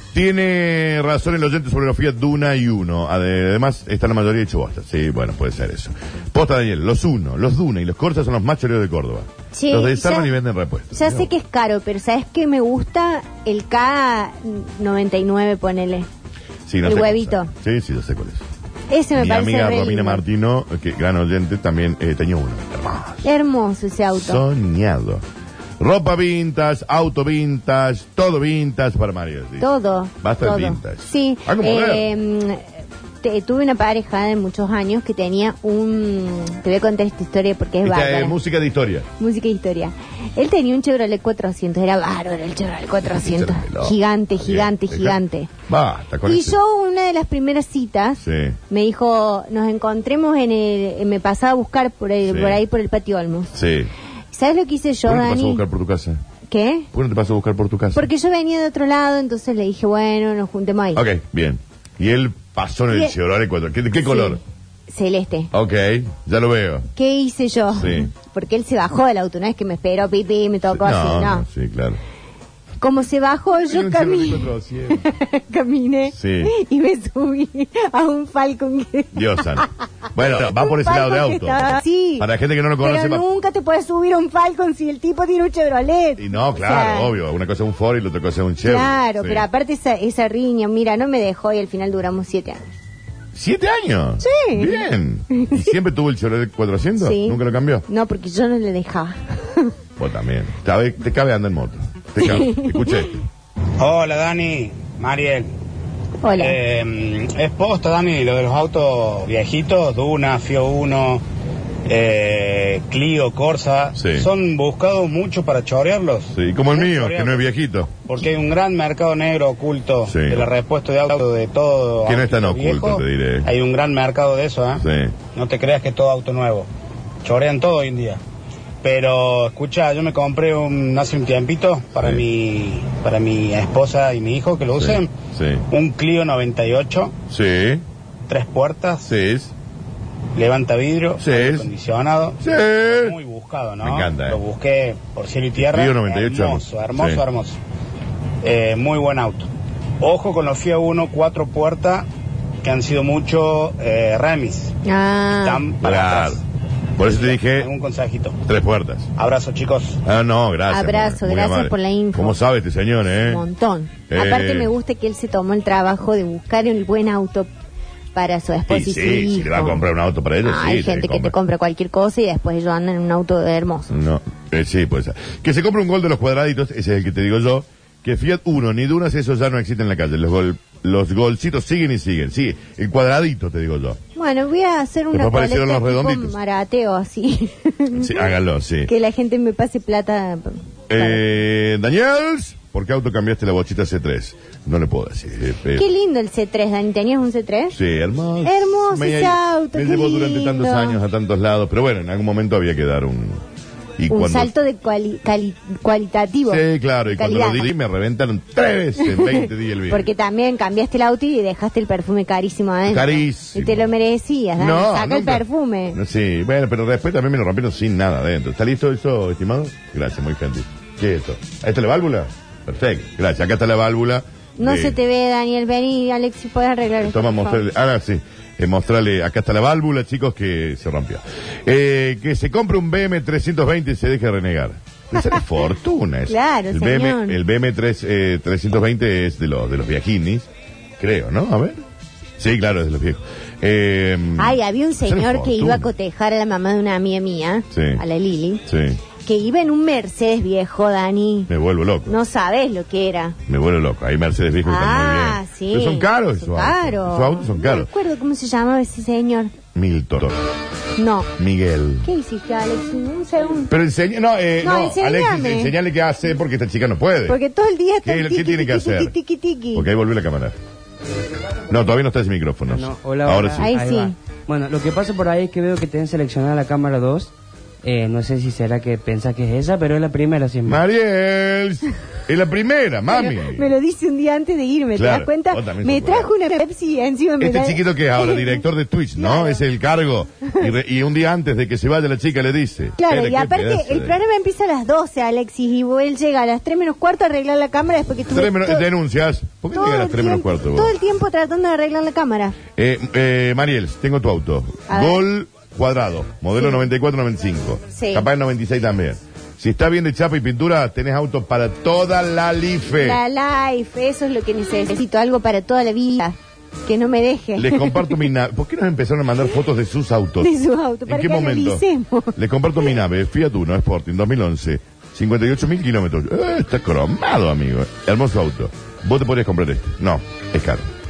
Tiene razón el oyente sobre los Fiat Duna y Uno. Ade- Además, está la mayoría hecho bosta. Sí, bueno, puede ser eso. Posta, Daniel, los Uno, los Duna y los Corsa son los más choreos de Córdoba. Sí, los desarman ya- y venden repuestos. Ya sé que es caro, pero ¿sabes qué? Me gusta el K99, ponele. Sí, el sé cuál es. huevito. Sí, sí, yo sé cuál es. Ese me Mi parece amiga re Romina lindo. Martino, que gran oyente, también eh, tenía uno. Hermoso. Hermoso ese auto. Soñado. Ropa vintage, auto vintage, todo vintage para María. sí. Todo. Basta de todo. vintage. Sí. Ah, como eh, mm, te- tuve una pareja de muchos años que tenía un... Te voy a contar esta historia porque es Esta bárbara. es música de historia. Música e historia. Él tenía un Chevrolet 400, era bárbaro el Chevrolet 400. Gigante, gigante, Deja- gigante. Basta con Y eso. yo una de las primeras citas Sí. me dijo, nos encontremos en el... eh, Me pasaba a buscar por, el- Sí. por ahí por el patio Olmos. Sí. ¿Sabes lo que hice yo, ¿Por qué no te pasó a Dani? buscar por tu casa? ¿Qué? ¿Por qué no te pasó a buscar por tu casa? Porque yo venía de otro lado, entonces le dije, bueno, nos juntemos ahí. Ok, bien. Y él pasó en Y el él- Chevrolet 4. ¿Qué, qué Sí. color? Celeste. Ok, ya lo veo. ¿Qué hice yo? Sí. Porque él se bajó del auto, no es que me esperó, pipi, me tocó así, no. no, sí, claro. Como se bajó, Era yo un Chevrolet caminé. eh. 400. caminé Sí. y me subí a un Falcon que Dios santo. Bueno, va por ese un lado de Falcon auto. que estaba- Sí. Para la gente que no lo conoce, Pero va- nunca te puedes subir a un Falcon si el tipo tiene un Chevrolet. Y no, O claro, sea, obvio. Una cosa es un Ford y la otra cosa es un Chevrolet. Claro, Sí. pero aparte esa, esa riña, mira, no me dejó y al final duramos siete años. ¿Siete años? Sí. Bien. ¿Y siempre tuvo el Chevrolet 400? Sí. ¿Nunca lo cambió? No, porque yo no le dejaba. Vos también. Cabe- te cabe andar en moto. Te cabe. Escuché. Hola Dani, Mariel. Hola. Eh, es posta Dani, lo de los autos viejitos, Duna, Fio 1, eh, Clio, Corsa, Sí. son buscados mucho para chorearlos. Sí, como el mío, que no es viejito. Porque hay un gran mercado negro oculto Sí. de la respuesta de auto de todo. Que no auto es tan oculto, te diré. Hay un gran mercado de eso, ¿eh? Sí. No te creas que es todo auto nuevo. Chorean todo hoy en día. Pero, escucha, yo me compré un hace un tiempito para Sí. mi para mi esposa y mi hijo que lo Sí, usen. sí. Un Clio 98, Sí, tres puertas, sí, sí. levanta vidrio, Sí. aire acondicionado. Sí. Muy buscado, ¿no? Me encanta, eh. Lo busqué por cielo y tierra. Clio 98, Hermoso, hermoso, sí. hermoso. Eh, muy buen auto. Ojo con los FIA 1, cuatro puertas, que han sido mucho eh, remis. Ah, Están para Claro. atrás. Por eso te Un dije consejito. tres puertas. Abrazo, chicos. Ah, no, gracias. Abrazo, gracias por la info. Como sabe este señor, un ¿eh? montón. Eh. Aparte me gusta que él se tomó el trabajo de buscar el buen auto para su esposa Sí, y sí, Pues su si hijo. le va a comprar un auto para ellos, Ah, sí. hay se gente que compra. te compra cualquier cosa y después ellos andan en un auto hermoso. No, eh, sí, pues. Que se compre un gol de los cuadraditos, ese es el que te digo yo. Que Fiat 1 ni Dunas, eso ya no existe en la calle. Los, gol, los golcitos siguen y siguen. Sí, el cuadradito, te digo yo. Bueno, voy a hacer una Después aparecieron colecta los tipo redonditos. marateo así. Sí, hágalo, sí. que la gente me pase plata. para- Eh, Daniels, ¿por qué auto cambiaste la bochita C3? No le puedo decir. eh, pero- Qué lindo el C3, Dani. ¿Tenías un C3? Sí, hermoso. Hermoso me, ese auto, Me qué llevó durante lindo. tantos años a tantos lados, pero bueno, en algún momento había que dar un... Y un cuando- salto de cuali- cali- cualitativo. Sí, claro, y cuando Calidad. lo di me reventaron tres veces en 20 días el viernes. Porque también cambiaste el auto y dejaste el perfume carísimo adentro. Carísimo. Y te lo merecías, Dani. Saca el nunca. perfume. No, sí, bueno, pero después también me lo rompieron sin nada adentro. ¿Está listo eso, estimado? Gracias, muy gentil. ¿Qué es esto? ¿Ahí está la válvula? Perfecto, gracias. Acá está la válvula. No de- se te ve, Daniel. Vení, Alex, si puedes arreglar esto, Toma, por favor. mostrarle. Ahora sí. eh, mostrarle, acá está la válvula, chicos, que se rompió. Eh, que se compre un BM320 y se deje renegar. Esa es fortuna. eso. Claro, el señor. BM, el BM320 eh, es de los, de los viejinis, creo, ¿no? A ver. Sí, claro, es de los viejos. Eh, Ay, había un esa es una señor que iba a fortuna. cotejar a la mamá de una amiga mía, Sí. a la Lili, Sí, que iba en un Mercedes viejo, Dani. me vuelvo loco. No sabes lo que era. Me vuelvo loco. Hay Mercedes viejos que están muy Ah, bien. sí. Pero son caros Son esos caros. autos. Esos autos son No caros. recuerdo cómo se llamaba ese señor. Milton, No. Miguel. ¿Qué hiciste, Alex? Un segundo. Pero enseña, no, eh, No, no, enseñame. Alexis, enseñale qué hace porque esta chica no puede. Porque todo el día está ¿Qué- el qué tiqui, tiene que tiqui, hacer? tiqui, tiqui, tiqui. Porque ahí volvió la cámara. No, todavía no está ese micrófono. No, hola, Ahora hola. sí. Ahí sí. va. Bueno, lo que pasa por ahí es que veo que tienen seleccionada la cámara 2. Eh, no sé si será que pensás que es esa, pero es la primera siempre. Mariel, es la primera, mami. Me lo dice un día antes de irme, ¿te Claro, das cuenta? vos también Me sos buena. trajo una Pepsi y encima me Este da- chiquito que es ahora director de Twitch, ¿no? Claro. Es el cargo. Y, re- y un día antes de que se vaya la chica le dice. Claro, Pero y qué aparte pedazo el de- programa empieza a las 12, Alexis, y vos- él llega a las 3 menos cuarto a arreglar la cámara después que estuve Tres menos- to- denuncias. ¿Por qué todo llega a las el 3 menos tiempo- cuarto? vos? Todo el tiempo tratando de arreglar la cámara. Eh, eh, Mariel, tengo tu auto. A ver. Gol cuadrado, modelo 94-95. Sí. Capaz el 96 también. Si está bien de chapa y pintura, tenés auto para toda la life. La life, eso es lo que necesito, algo para toda la vida, que no me deje. Les comparto mi nave. ¿Por qué nos empezaron a mandar fotos de sus autos? De sus autos, ¿En para qué que momento? analicemos. Les comparto mi nave, Fiat Uno Sporting 2011, 58.000 kilómetros. Eh, está cromado, amigo. Hermoso auto. Vos te podrías comprar este. No, es caro.